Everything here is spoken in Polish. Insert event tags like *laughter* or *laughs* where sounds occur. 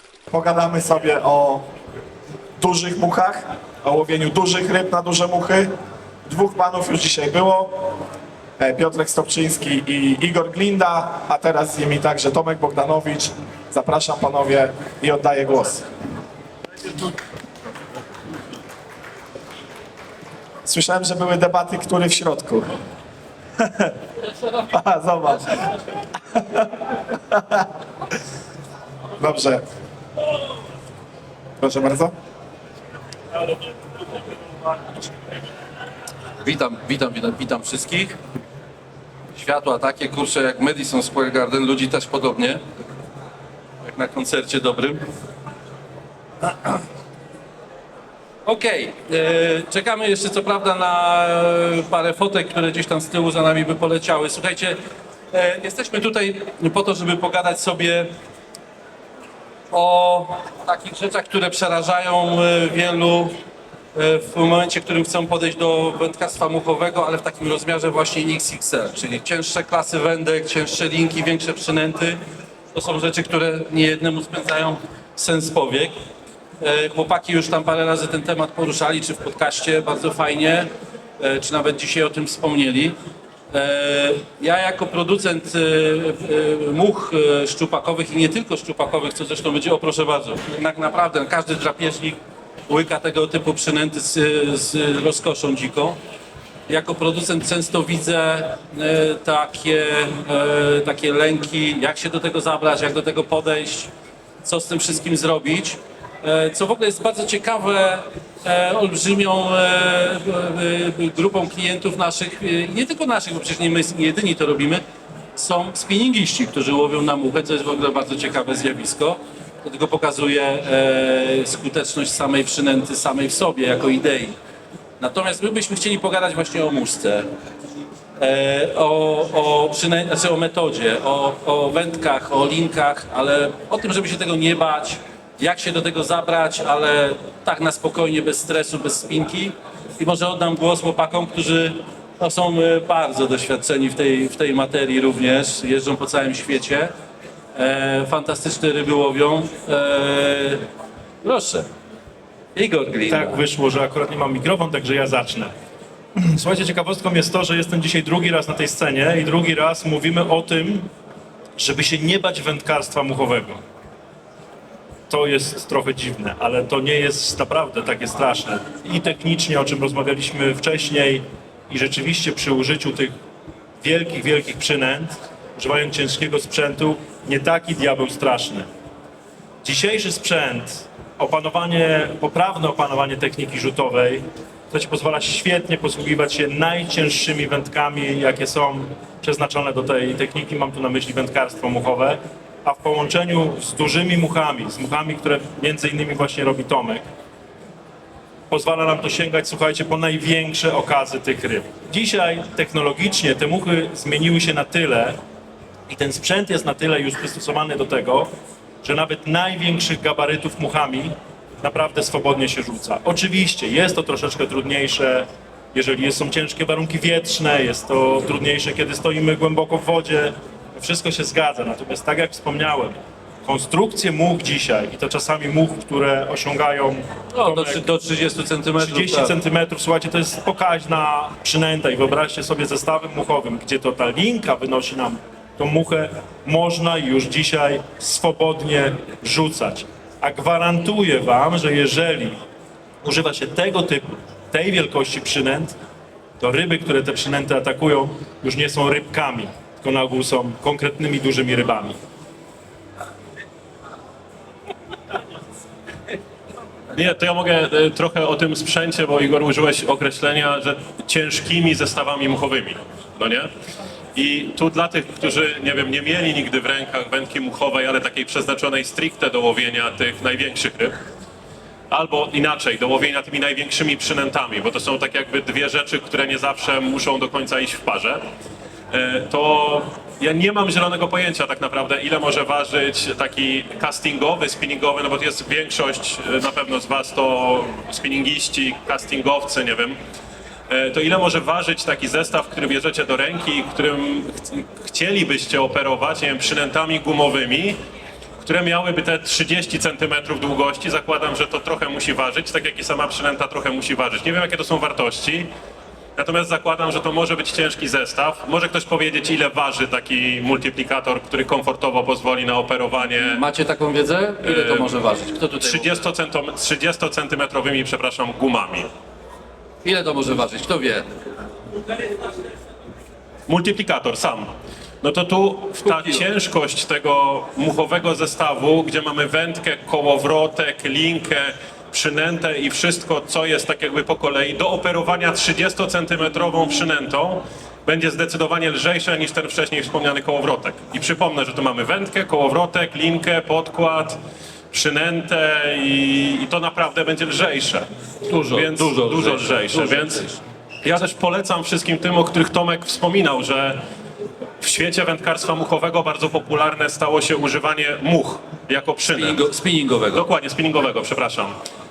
Pogadamy sobie o dużych muchach, o łowieniu dużych ryb na duże muchy. Dwóch panów już dzisiaj było. E, Piotrek Stopczyński i Igor Glinda, a teraz z nimi także Tomek Bogdanowicz. Zapraszam panowie i oddaję głos. Słyszałem, że były debaty, który w środku. *laughs* A, zobacz. Dobrze. Proszę bardzo. Witam, witam, witam, witam wszystkich. Światła takie, kurczę, jak Madison Square Garden, ludzi też podobnie. Jak na koncercie dobrym. Okej, e, czekamy jeszcze co prawda na e, parę fotek, które gdzieś tam z tyłu za nami by poleciały. Słuchajcie, e, jesteśmy tutaj po to, żeby pogadać sobie o takich rzeczach, które przerażają wielu w momencie, w którym chcą podejść do wędkarstwa muchowego, ale w takim rozmiarze właśnie XXL, czyli cięższe klasy wędek, cięższe linki, większe przynęty. To są rzeczy, które niejednemu spędzają sens powiek. E, Chłopaki już tam parę razy ten temat poruszali, czy w podcaście, bardzo fajnie, e, czy nawet dzisiaj o tym wspomnieli. E, Ja jako producent much szczupakowych i nie tylko szczupakowych, co zresztą będzie, o proszę bardzo, jednak naprawdę każdy drapieżnik łyka tego typu przynęty z, z rozkoszą dziką. Jako producent często widzę takie, takie lęki, jak się do tego zabrać, jak do tego podejść, co z tym wszystkim zrobić. E, Co w ogóle jest bardzo ciekawe, e, olbrzymią e, grupą klientów naszych, nie tylko naszych, bo przecież nie my jedyni to robimy, są spinningiści, którzy łowią na muchę, co jest w ogóle bardzo ciekawe zjawisko. To tylko pokazuje skuteczność samej przynęty, samej w sobie, jako idei. Natomiast my byśmy chcieli pogadać właśnie o muszce, o, o, znaczy o metodzie, o, o wędkach, o linkach, ale o tym, żeby się tego nie bać, jak się do tego zabrać, ale tak na spokojnie, bez stresu, bez spinki. I może oddam głos chłopakom, którzy no, są e, bardzo doświadczeni w tej, w tej materii również, jeżdżą po całym świecie, e, fantastyczne ryby łowią. E, proszę, Igor Glinda. Tak wyszło, że akurat nie mam mikrofon, także ja zacznę. *clears throat* Słuchajcie, ciekawostką jest to, że jestem dzisiaj drugi raz na tej scenie i drugi raz mówimy o tym, żeby się nie bać wędkarstwa muchowego. To jest trochę dziwne, ale to nie jest naprawdę takie straszne. I technicznie, o czym rozmawialiśmy wcześniej, i rzeczywiście przy użyciu tych wielkich, wielkich przynęt, używając ciężkiego sprzętu, nie taki diabeł straszny. Dzisiejszy sprzęt, opanowanie, poprawne opanowanie techniki rzutowej, to ci pozwala świetnie posługiwać się najcięższymi wędkami, jakie są przeznaczone do tej techniki. Mam tu na myśli wędkarstwo muchowe, a w połączeniu z dużymi muchami, z muchami, które między innymi właśnie robi Tomek, pozwala nam to sięgać, słuchajcie, po największe okazy tych ryb. Dzisiaj technologicznie te muchy zmieniły się na tyle i ten sprzęt jest na tyle już przystosowany do tego, że nawet największych gabarytów muchami naprawdę swobodnie się rzuca. Oczywiście jest to troszeczkę trudniejsze, jeżeli są ciężkie warunki wietrzne, jest to trudniejsze, kiedy stoimy głęboko w wodzie. Wszystko się zgadza. Natomiast tak jak wspomniałem, konstrukcje much dzisiaj i to czasami much, które osiągają No, do, trzy- do 30 centymetrów. 30 tak. centymetrów, słuchajcie, to jest pokaźna przynęta i wyobraźcie sobie zestawem muchowym, gdzie to ta linka wynosi nam tą muchę, można już dzisiaj swobodnie rzucać. A gwarantuję wam, że jeżeli używa się tego typu, tej wielkości przynęt, to ryby, które te przynęty atakują, już nie są rybkami, tylko na ogół są konkretnymi dużymi rybami. Nie, to ja mogę e, trochę o tym sprzęcie, bo Igor użyłeś określenia, że ciężkimi zestawami muchowymi, no nie? I tu dla tych, którzy, nie wiem, nie mieli nigdy w rękach wędki muchowej, ale takiej przeznaczonej stricte do łowienia tych największych ryb, albo inaczej, do łowienia tymi największymi przynętami, bo to są tak jakby dwie rzeczy, które nie zawsze muszą do końca iść w parze, to ja nie mam zielonego pojęcia tak naprawdę, ile może ważyć taki castingowy, spinningowy, no bo jest większość e, na pewno z Was to spinningiści, castingowcy, nie wiem. e, to ile może ważyć taki zestaw, który bierzecie do ręki, którym ch- chcielibyście operować, nie wiem, przynętami gumowymi, które miałyby te 30 cm długości. Zakładam, że to trochę musi ważyć, tak jak i sama przynęta trochę musi ważyć. Nie wiem, jakie to są wartości. Natomiast zakładam, że to może być ciężki zestaw. Może ktoś powiedzieć, ile waży taki multiplikator, który komfortowo pozwoli na operowanie Macie taką wiedzę? Ile to może ważyć? Kto tutaj 30, centom- 30 centymetrowymi, przepraszam, gumami. Ile to może ważyć? Kto wie? Multiplikator sam. No to tu ta kilo. ciężkość tego muchowego zestawu, gdzie mamy wędkę, kołowrotek, linkę, przynętę i wszystko, co jest tak jakby po kolei, do operowania 30-centymetrową przynętą będzie zdecydowanie lżejsze niż ten wcześniej wspomniany kołowrotek. I przypomnę, że tu mamy wędkę, kołowrotek, linkę, podkład, przynętę i, i to naprawdę będzie lżejsze. Dużo, więc dużo dużo lżejsze, dużo więc lżejsze. ja też polecam wszystkim tym, o których Tomek wspominał, że w świecie wędkarstwa muchowego bardzo popularne stało się używanie much jako przynęt. Spinningo, spinningowego. Dokładnie, spinningowego, przepraszam.